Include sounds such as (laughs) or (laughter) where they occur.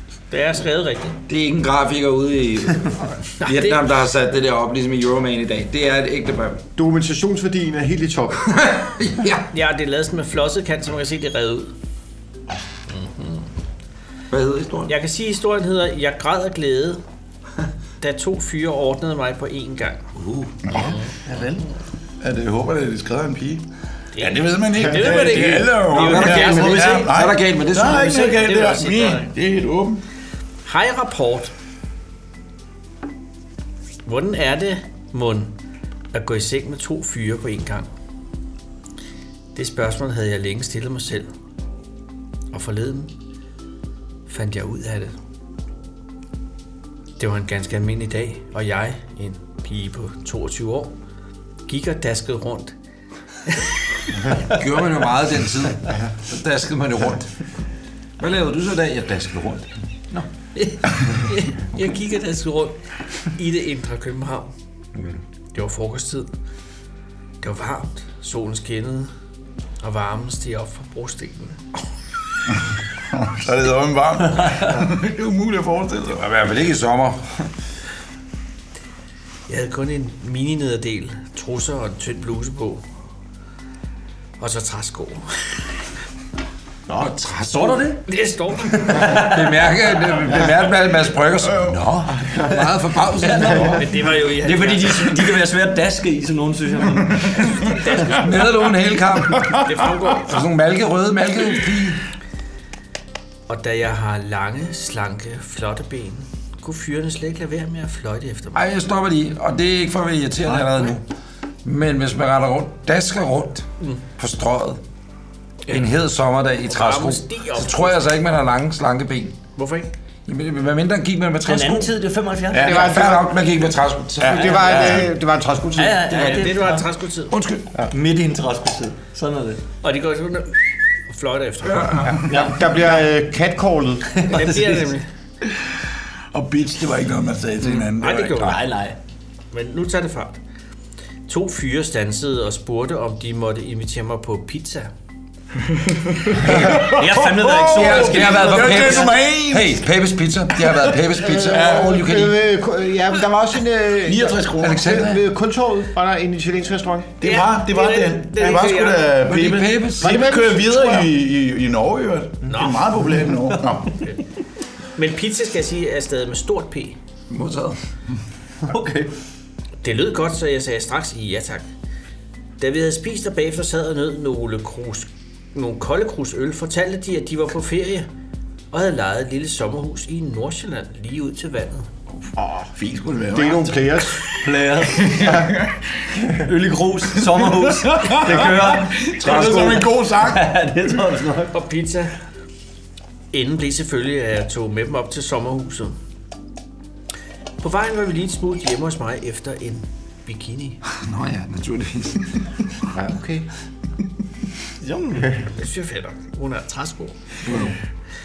Det er skrevet rigtigt. Det er ikke en grafiker ude (laughs) i Vietnam, det- der har sat det der op, ligesom i Euroman i dag. Det er et ægte brev. Dokumentationsværdien er helt i top. Ja, ja det er lavet sådan med flosset kant, så man kan se, at det er revet ud. Hvad hedder historien? Jeg kan sige, at historien hedder, Jeg græd af glæde, da to fyre ordnede mig på én gang. Uh. Ja, vel. Ja, det jeg håber, det er det skrevet af en pige. Ja, det ved man ikke. Det ved man ikke. Hello. Det er jo- Ja, Hvad er der ja, galt med må vi det? se. Ja, Nej. hvad er der galt med det? Så Der må er vi ikke se. noget Det galt det vil der. jeg sige. Vi- Det er helt åbent. Hej rapport. Hvordan er det, Mund, at gå i seng med to fyre på én gang? Det spørgsmål havde jeg længe stillet mig selv. Og forleden fandt jeg ud af det. Det var en ganske almindelig dag, og jeg, en pige på 22 år, gik og daskede rundt. Gjorde man jo meget den tid. Så daskede man jo rundt. Hvad lavede du så i dag? Jeg daskede rundt. jeg kigger deres rundt i det indre København. Mm. Det var frokosttid. Det var varmt. Solen skinnede. Og varmen steg op fra brostenene. Så er det om (laughs) varmt. det er umuligt at forestille sig. Det var i hvert fald ikke i sommer. Jeg havde kun en mini-nederdel, trusser og en tynd bluse på. Og så træsko. Nå, træsko. Står der det? Det står der. Bemærke, bemærke med Mads Bryggers. Nå, meget forbavset. Ja, men det var jo i Det er fordi, de, de kan være svært daske i, som nogen synes. Jeg. Nede lå en hel kamp. Det fremgår. Så sådan nogle malkerøde malke. Og da jeg har lange, slanke, flotte ben, kunne fyrene slet ikke lade være med at fløjte efter mig. Ej, jeg stopper lige. Og det er ikke for at være irriterende allerede nu. Men hvis man retter rundt, dasker rundt på strøget, en hed sommerdag i træsko, varmen stiger op. så tror jeg så ikke, man har lange, slanke ben. Hvorfor ikke? Jamen, Hvad mindre gik man med Den træsko? anden tid, det er 75. Ja, det var fair nok, man gik med træsko. Ja, det var, ja. det var en træskutid. Ja, ja, ja, Ja, det var træskotid. Undskyld. Midt i en træskotid. Sådan er det. Og de går sådan og og fløjter efter mig. Der bliver øh, catcallet. (laughs) Det bliver det nemlig. Og bitch, det var ikke noget, man sagde til hinanden. Nej, det gjorde var det ikke- Nej, nej. Men nu tager det fart. To fyre stansede og spurgte, om de måtte invitere mig på pizza. Jeg har fandme (laughs) været Det har, eksotisk. det har været på Det var det Peppes. nummer en. Hey, Peppes Pizza. Det har været Peppes Pizza. Ja, all you can eat. Øh, ku- ja, men der var også en... Øh, 69 kroner. Alexander. Ved, ved Kultorvet var der en italiensk restaurant. Det Ja, var, det var det er den. det. Det er Det var det, sgu jeg- da Var det Peppe. Peppes? Var det Peppes, kører tror videre jeg. i, i, i Norge, jo. Det er meget populært i Norge. Nå. Men pizza, skal jeg sige, er stadig med stort P. Modtaget. Okay. Det lød godt, så jeg sagde straks ja tak. Da vi havde spist og bagefter sad og nød nogle, krus, nogle kolde krus øl, fortalte de, at de var på ferie og havde lejet et lille sommerhus i Nordsjælland lige ud til vandet. Fint skulle det være. Det er nogle players. Plader. Øl i grus. Sommerhus. Det kører. Det er som en god (laughs) sang. Ja, det tror jeg nok. og pizza. Inden blev selvfølgelig, at jeg tog med dem op til sommerhuset. På vejen var vi lige et smut hjemme hos mig efter en bikini. (laughs) Nå ja, naturligvis. (laughs) Okay. Jo. Det synes jeg fedt. nok. Hun er træsko.